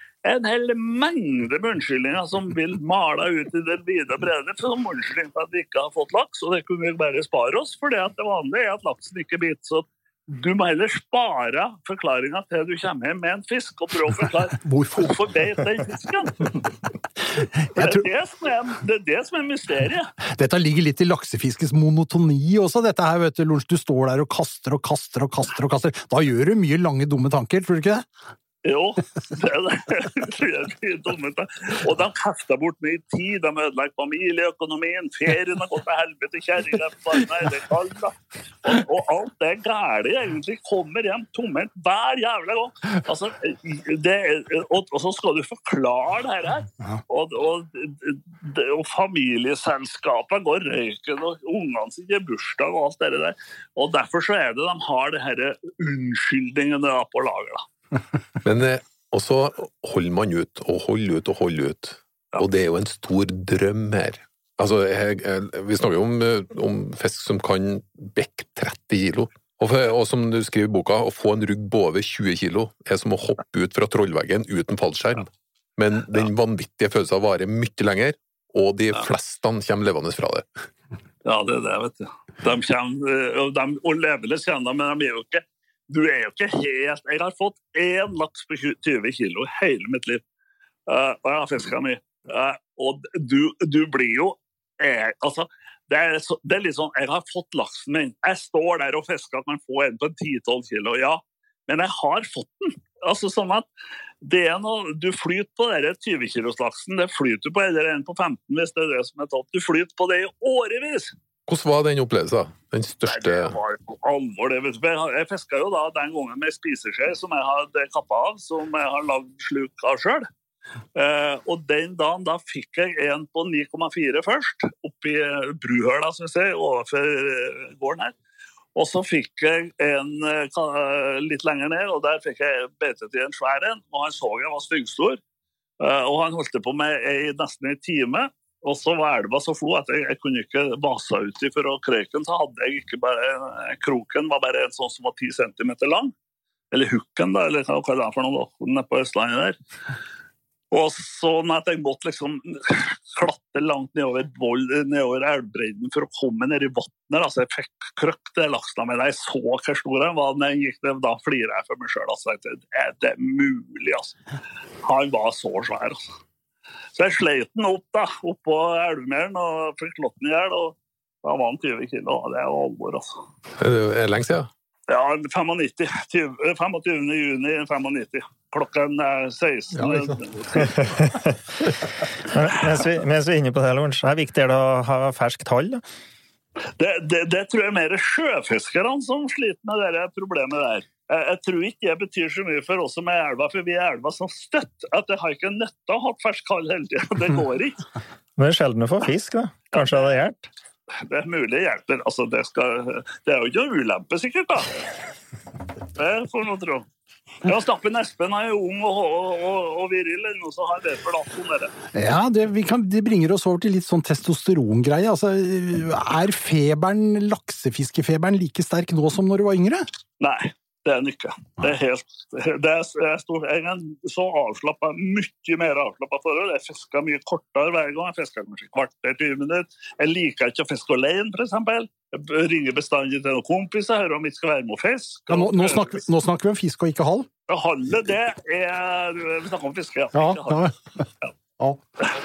en hel mengde med unnskyldninger som vil male ut i den vide bredde som unnskyldning for at vi ikke har fått laks, og det kunne vi bare spare oss, for det det vanlige er at laksen ikke biter. Så du må heller spare forklaringa til du kommer hjem med en fisk, og prøve å forklare Hvorfor? hvorfor beit den fisken. Det er tror, det som er, det er, det som er mysteriet. dette ligger litt i laksefiskets monotoni også, dette her, vet du, Lorentz. Du står der og kaster og kaster og kaster og kaster. Da gjør du mye lange, dumme tanker, tror du ikke det? Jo, det er det. Det mye dumme ting. Og de kasta bort mye tid. De ødelegger familieøkonomien. Ferien har gått til helvete. Kjerringa er. Det da. Og, og alt det gale egentlig kommer hjem tomhendt hver jævla gang. Altså, det, og, og så skal du forklare det her. Og, og, og familieselskapene går røyken, og ungene sine har bursdag og alt det der. Og derfor så er det de har det her unnskyldningene på lager. da. Men og så holder man ut og holder ut og holder ut. Og det er jo en stor drøm her. Altså, jeg, jeg, vi snakker jo om, eh, om fisk som kan bekke 30 kilo. Og, for, og som du skriver i boka, å få en rugg på over 20 kilo er som å hoppe ut fra trollveggen uten fallskjerm. Men den vanvittige følelsen varer mye lenger, og de fleste kommer levende fra det. Ja, det er det, vet du. De kommer, eh, de og levende kommer de, men de er jo ikke Du er jo ikke helt Jeg har fått én laks på 20 kilo hele mitt liv, uh, og jeg har fiska mye. Uh, og du, du blir jo eh, Altså, det er, så, det er litt sånn Jeg har fått laksen min. Jeg står der og fisker at man får en på 10-12 kilo, ja. Men jeg har fått den. Altså sånn at det er noe, Du flyter på denne 20-kiloslaksen. Det flyter på, eller en på 15 hvis det er det som er topp. Du flyter på det i årevis. Hvordan var den opplevelsen? Den Nei, største det var jo alvor, det. Jeg fiska jo da den gangen med spiseskje som jeg hadde kappa av, som jeg har lagd sluk av sjøl. Eh, og den dagen da fikk jeg en på 9,4 først, oppi Bruhøla, vi ser, overfor eh, gården her. Og så fikk jeg en eh, litt lenger ned, og der fikk jeg betet i en svær en. Og han så jeg var styggstor. Og han holdt på med i nesten en time. Og så var elva så flo at jeg, jeg kunne ikke vase uti for å krøken. Så hadde jeg ikke bare Kroken var bare en sånn som var ti centimeter lang. Eller hooken, da, eller hva det er for noe, nede på Østlandet der. Og sånn at jeg måtte liksom klatre langt nedover, vold, nedover elvbredden for å komme ned i vannet. Altså, jeg fikk krøkt det laksen med Jeg så hvor stor den var. Når jeg gikk ned, da flirer jeg for meg sjøl. Altså. Er det mulig? Altså. Han var så svær. Altså. Så jeg sleit den opp da, oppå elvmeren og fikk slått den i hjel. Og da var han 20 kilo. Det er alvor, altså. Er det lenge siden? Ja, 95. 20, 25. juni 95. Klokken er 16. Ja, Mens vi, mens vi er inne på det, Lorentz, er det viktig å ha ferskt tall? Det, det, det tror jeg er mer sjøfiskerne som sliter med det problemet der. Jeg, jeg tror ikke det betyr så mye for oss som er i elva, for vi er i elva så støtt at det har ikke nytta å ha fersk kald hele tida. Det går ikke. Men det er sjelden å få fisk, da. Kanskje det hadde hjulpet? Det er mulig det hjelper. Altså, det, skal, det er jo ikke noe ulempe, sikkert. da. Det får man tro. Ja, Stappen Espen er jo ung og, og, og, og viril, eller noe, så har jeg det forlatt om dere. Ja, det, vi kan, det bringer oss over til litt sånn testosterongreie. Altså, er feberen, laksefiskefeberen, like sterk nå som når du var yngre? Nei, det er den ikke. Det er helt det er, jeg, er jeg så avslappa, mye mer avslappa forhold. Jeg fiska mye kortere hver gang. Jeg fisker kanskje kvarter, 20 minutter. Jeg liker ikke å fiske alene, f.eks. Jeg ringer bestandig til noen kompiser hører om ikke skal være med og fiske. Ja, nå, nå, snakker nå snakker vi om fisk og ikke hall. Hallet, det er Vi snakker om fiske, ja. Ja, ja.